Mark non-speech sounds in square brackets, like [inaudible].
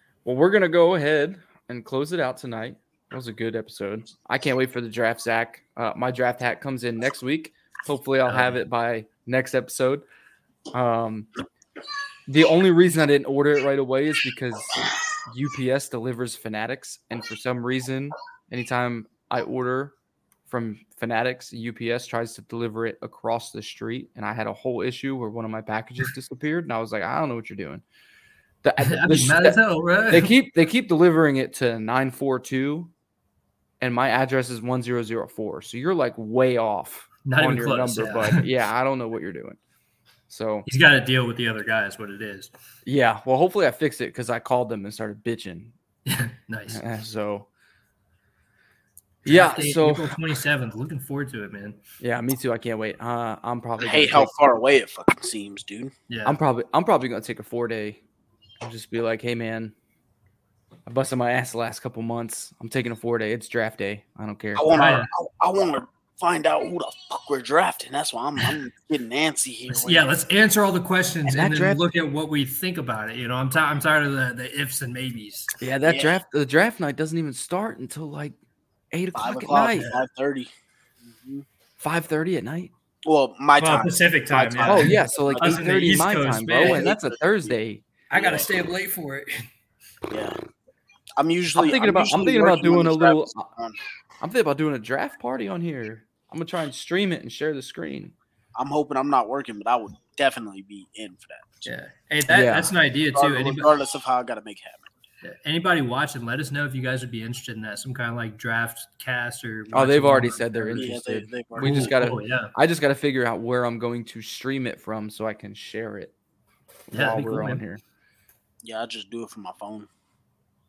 Well, we're gonna go ahead and close it out tonight. That was a good episode. I can't wait for the draft, Zach. Uh, my draft hat comes in next week. Hopefully, I'll have it by next episode. Um, the only reason I didn't order it right away is because UPS delivers Fanatics, and for some reason, anytime I order from Fanatics, UPS tries to deliver it across the street, and I had a whole issue where one of my [laughs] packages disappeared, and I was like, I don't know what you're doing. The- I'd the- be mad as hell, [laughs] right? they keep they keep delivering it to 942 and my address is 1004 so you're like way off not on even your close. number yeah. but yeah i don't know what you're doing so [laughs] He's got to deal with the other guy. Is what it is. yeah well hopefully i fixed it because i called them and started bitching [laughs] nice. Eh, so yeah Draft day, so April twenty seventh. Looking forward to it, man. yeah me too i can't wait uh, i'm I probably gonna hate how take- far away it fucking seems, dude. Yeah, i'm probably i'm probably gonna take a four day and just be like hey man i busted my ass the last couple months i'm taking a four day it's draft day i don't care I want to, Right. I, I want to find out who the fuck we're drafting. That's why I'm, [laughs] I'm getting antsy here. Let's- yeah, let's answer all the questions And and, that then draft- look at what we think about it. You know, I'm, ti- I'm tired of the, the ifs and maybes. Yeah, that Yeah. draft the draft night doesn't even start until like eight five o'clock, o'clock, at night, five thirty. Mm-hmm. five thirty at night. Well, my Well, time. Pacific time. time. Oh yeah, so like Us eight in the thirty East my Coast, time, man. bro, and that's a Thursday. I gotta stay up late for [laughs] it. Yeah, I'm usually. I'm thinking about I'm usually thinking about working when doing a the draft little is on. I'm thinking about doing a draft party on here. I'm gonna try and stream it and share the screen. I'm hoping I'm not working, but I would definitely be in for that. Yeah, hey, that, Yeah. that's an idea too. Regardless, Anybody, regardless of how I got to make it happen. anybody watching, let us know if you guys would be interested in that. Some kind of like draft cast or. Oh, they've watch already along. said they're Yeah, they- interested. they've We already- just gotta Cool, yeah, I just gotta figure out where I'm going to stream it from so I can share it Yeah, that'd while be we're cool, on man. here. Yeah, I just do it from my phone.